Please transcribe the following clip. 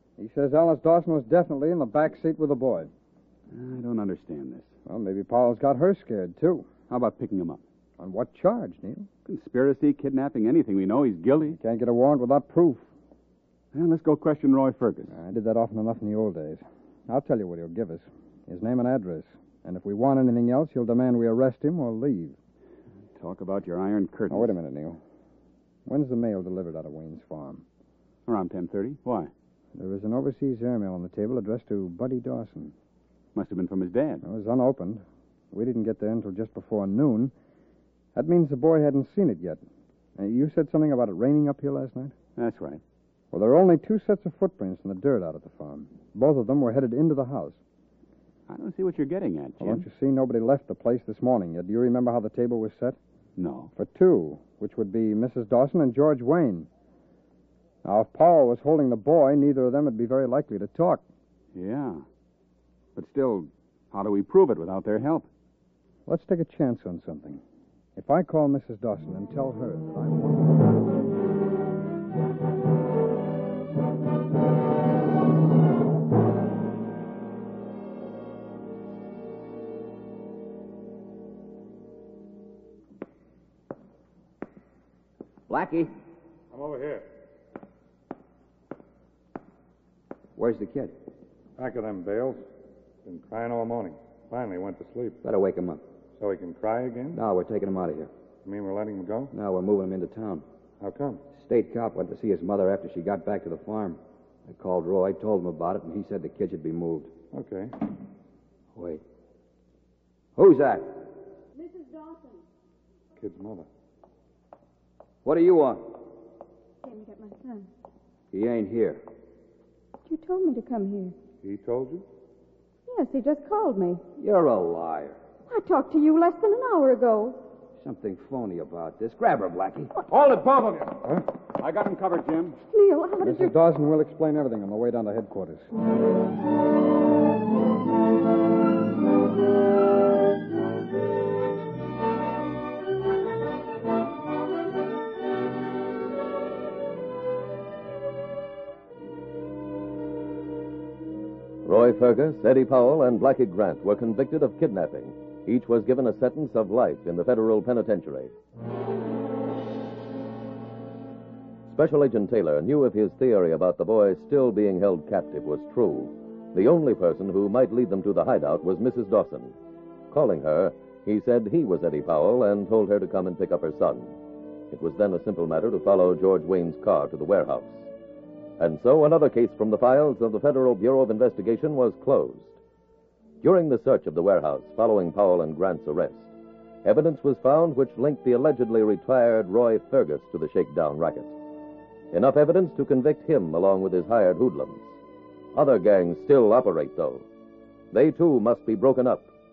He says Alice Dawson was definitely in the back seat with the boy. I don't understand this. Well, maybe Powell's got her scared, too. How about picking him up? On what charge, Neil? Conspiracy, kidnapping, anything. We know he's guilty. Can't get a warrant without proof. Well, let's go question Roy Fergus. I did that often enough in the old days. I'll tell you what he'll give us his name and address. And if we want anything else, he'll demand we arrest him or leave. Talk about your iron curtain. Now, Oh, wait a minute, Neil. When's the mail delivered out of Wayne's farm? Around 10.30. Why? There was an overseas airmail on the table addressed to Buddy Dawson. Must have been from his dad. It was unopened. We didn't get there until just before noon. That means the boy hadn't seen it yet. Uh, you said something about it raining up here last night? That's right. Well, there are only two sets of footprints in the dirt out at the farm. Both of them were headed into the house. I don't see what you're getting at, Jim. Well, don't you see? Nobody left the place this morning yet. Do you remember how the table was set? No. For two, which would be Mrs. Dawson and George Wayne. Now, if Powell was holding the boy, neither of them would be very likely to talk. Yeah. But still, how do we prove it without their help? Let's take a chance on something. If I call Mrs. Dawson and tell her that I want. Blackie, I'm over here. where's the kid? Back of them bales. Been crying all morning. Finally went to sleep. Better wake him up. So he can cry again? No, we're taking him out of here. You mean we're letting him go? No, we're moving him into town. How come? State cop went to see his mother after she got back to the farm. I called Roy, told him about it, and he said the kid should be moved. Okay. Wait. Who's that? Mrs. Dawson. Kid's mother. What do you want? Came to get my son. He ain't here. You told me to come here. He told you? Yes, he just called me. You're a liar. I talked to you less than an hour ago. Something phony about this. Grab her, Blackie. Hold it, both of you. I got him covered, Jim. Neil, how did Mrs. Dawson will explain everything on the way down to headquarters. Roy Fergus, Eddie Powell, and Blackie Grant were convicted of kidnapping. Each was given a sentence of life in the federal penitentiary. Special Agent Taylor knew if his theory about the boys still being held captive was true, the only person who might lead them to the hideout was Mrs. Dawson. Calling her, he said he was Eddie Powell and told her to come and pick up her son. It was then a simple matter to follow George Wayne's car to the warehouse. And so another case from the files of the Federal Bureau of Investigation was closed. During the search of the warehouse following Powell and Grant's arrest, evidence was found which linked the allegedly retired Roy Fergus to the shakedown racket. Enough evidence to convict him along with his hired hoodlums. Other gangs still operate, though. They too must be broken up.